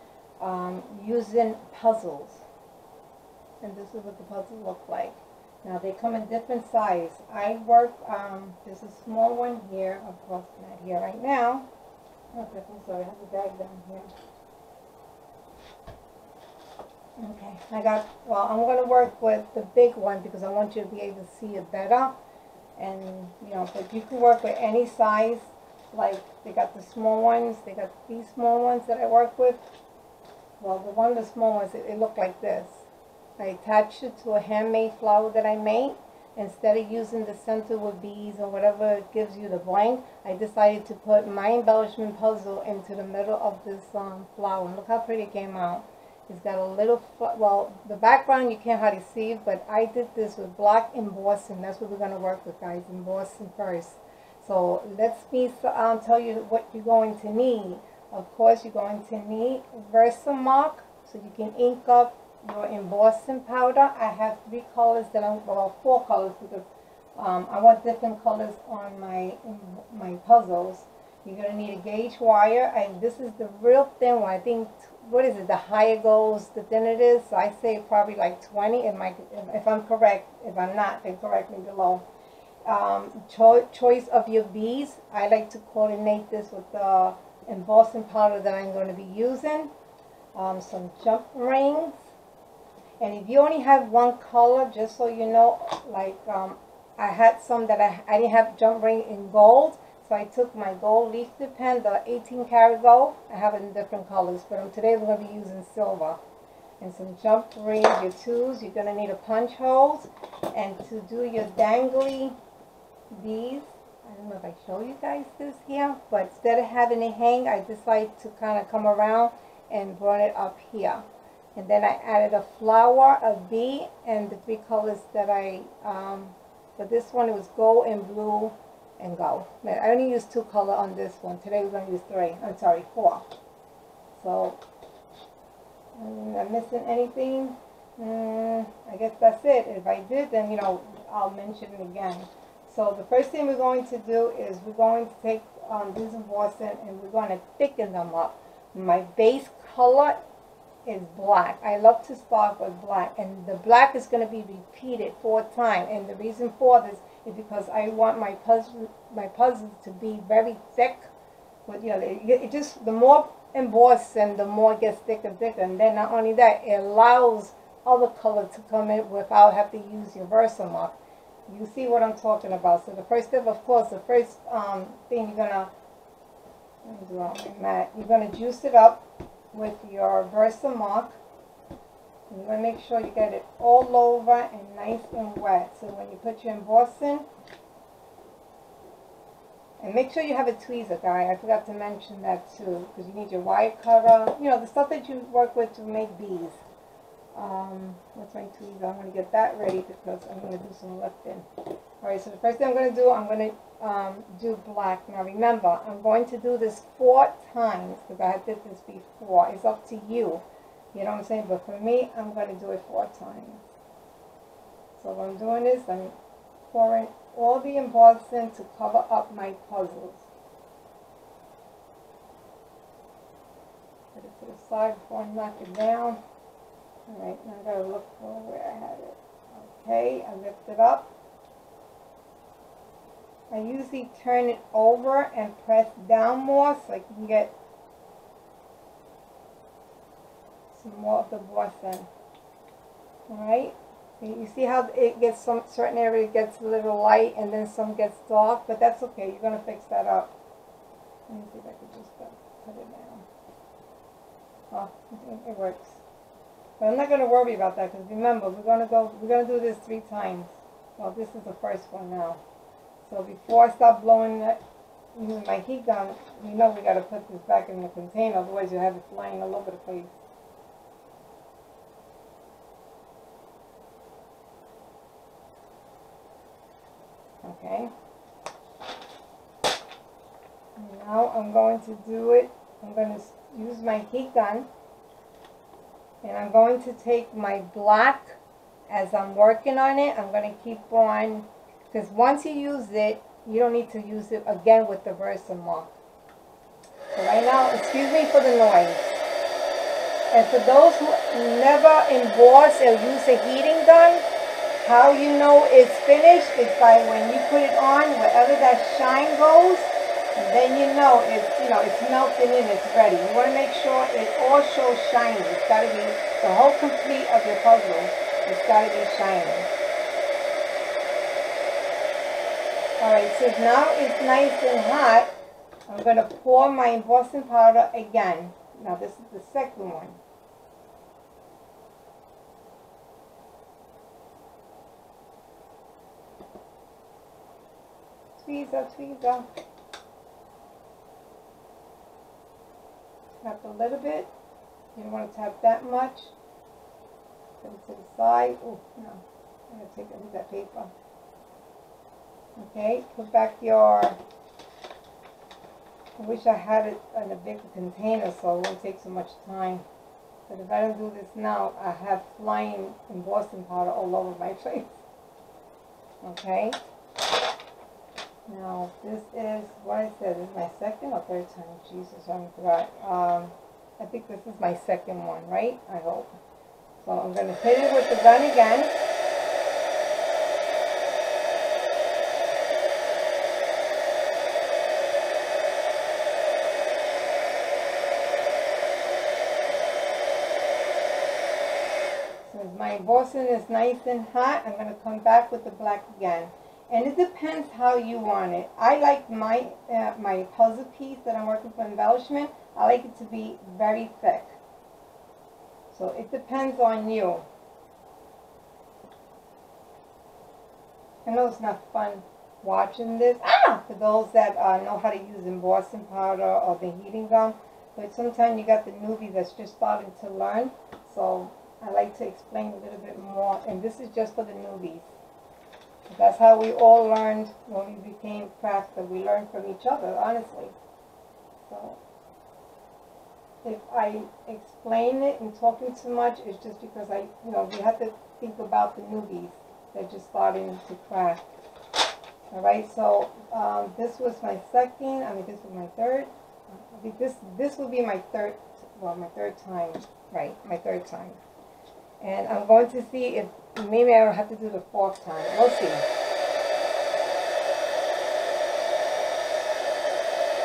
um, using puzzles. And this is what the puzzles look like. Now they come in different size. I work, um, there's a small one here, of course not here right now. Okay, I'm sorry, I have a bag down here. Okay, I got, well, I'm gonna work with the big one because I want you to be able to see it better. And, you know, but you can work with any size, like, they got the small ones, they got these small ones that I work with. Well, the one the small ones, it, it looked like this. I attached it to a handmade flower that I made. Instead of using the center with beads or whatever gives you the blank, I decided to put my embellishment puzzle into the middle of this um, flower. And look how pretty it came out. It's got a little, well, the background you can't hardly see, but I did this with black embossing. That's what we're going to work with, guys, embossing first. So let's me um, tell you what you're going to need. Of course, you're going to need Versamark, so you can ink up your embossing powder. I have three colors that I'm, well, four colors because um, I want different colors on my my puzzles. You're going to need a gauge wire, and this is the real thin one. I think what is it? The higher goes, the thinner it is. So I say probably like 20. If, my, if I'm correct, if I'm not, then correct me below. Um, cho choice of your beads. I like to coordinate this with the embossing powder that I'm going to be using. Um, some jump rings. And if you only have one color, just so you know, like um, I had some that I, I didn't have jump ring in gold. So I took my gold leaf tip pen, the 18 karat gold. I have it in different colors, but today I'm going to be using silver. And some jump rings, your tools. You're going to need a punch holes. And to do your dangly beads, I don't know if I show you guys this here, but instead of having it hang, I decided to kind of come around and run it up here. And then I added a flower, a bee, and the three colors that I, um, for this one it was gold and blue and go. I only used two color on this one. Today we're going to use three. I'm sorry, four. So, am I missing anything? Mm, I guess that's it. If I did, then, you know, I'll mention it again. So the first thing we're going to do is we're going to take um, these embossing and we're going to thicken them up. My base color is black. I love to start with black. And the black is going to be repeated four times. And the reason for this is because I want my puzzle my puzzles to be very thick. But you know, it, it just the more embossed and the more it gets thicker and thicker. And then not only that, it allows other color to come in without having to use your Versamark. You see what I'm talking about. So the first step, of course, the first um, thing you're gonna do on my mat, you're gonna juice it up with your Versamark. You want to make sure you get it all over and nice and wet. So when you put your embossing, and make sure you have a tweezer, guy. I forgot to mention that too, because you need your wire cutter. You know, the stuff that you work with to make bees. Um, what's my tweezer? I'm going to get that ready because I'm going to do some lifting. Alright, so the first thing I'm going to do, I'm going to um, do black. Now remember, I'm going to do this four times because I did this before. It's up to you. You know what I'm saying? But for me, I'm going to do it four times. So what I'm doing is I'm pouring all the embossing to cover up my puzzles. Put it to the side before I knock it down. Alright, now I gotta look for where I had it. Okay, I lift it up. I usually turn it over and press down more so I can get some more of the blessing. Alright? You see how it gets some certain area gets a little light and then some gets dark, but that's okay. You're gonna fix that up. Let me see if I can just put it down. Oh, it, it works. But I'm not gonna worry about that because remember we're gonna go we're gonna do this three times. Well, this is the first one now. So before I stop blowing that using my heat gun, you know we gotta put this back in the container, otherwise you have it flying all over the place. Okay. Now I'm going to do it. I'm going to use my heat gun. And I'm going to take my black as I'm working on it. I'm going to keep on Because once you use it, you don't need to use it again with the Versamark. So right now, excuse me for the noise. And for those who never emboss or use a heating gun, how you know it's finished is by when you put it on, wherever that shine goes, then you know it's, you know, it's melting in, it's ready. You want to make sure it all shows shiny. It's got to be, the whole complete of your puzzle, it's got to be shiny. Alright, so now it's nice and hot. I'm going to pour my embossing powder again. Now this is the second one. Tweezer, tweezer. Tap a little bit. You don't want to tap that much. Put it to the side. Oh, no. I'm going to take a that paper. Okay, put back your, I wish I had it in a bigger container so it won't take so much time. But if I don't do this now, I have flying embossing powder all over my face. Okay. Now, this is, what I said, this is my second or third time? Jesus, I forgot. Um, I think this is my second one, right? I hope. So I'm going to hit it with the gun again. My embossing is nice and hot, I'm going to come back with the black again. And it depends how you want it. I like my uh, my puzzle piece that I'm working for embellishment, I like it to be very thick. So it depends on you. I know it's not fun watching this. Ah! For those that uh, know how to use embossing powder or the heating gun. But sometimes you got the newbie that's just starting to learn. So I like to explain a little bit more. And this is just for the newbies. That's how we all learned when we became crafters. We learned from each other, honestly. So if I explain it and talking too much, it's just because I, you know, we have to think about the newbies that just starting to craft. All right, so um, this was my second. I mean, this was my third. This this will be my third. Well, my third time. Right, my third time. And I'm going to see if maybe I don't have to do the fourth time. We'll see.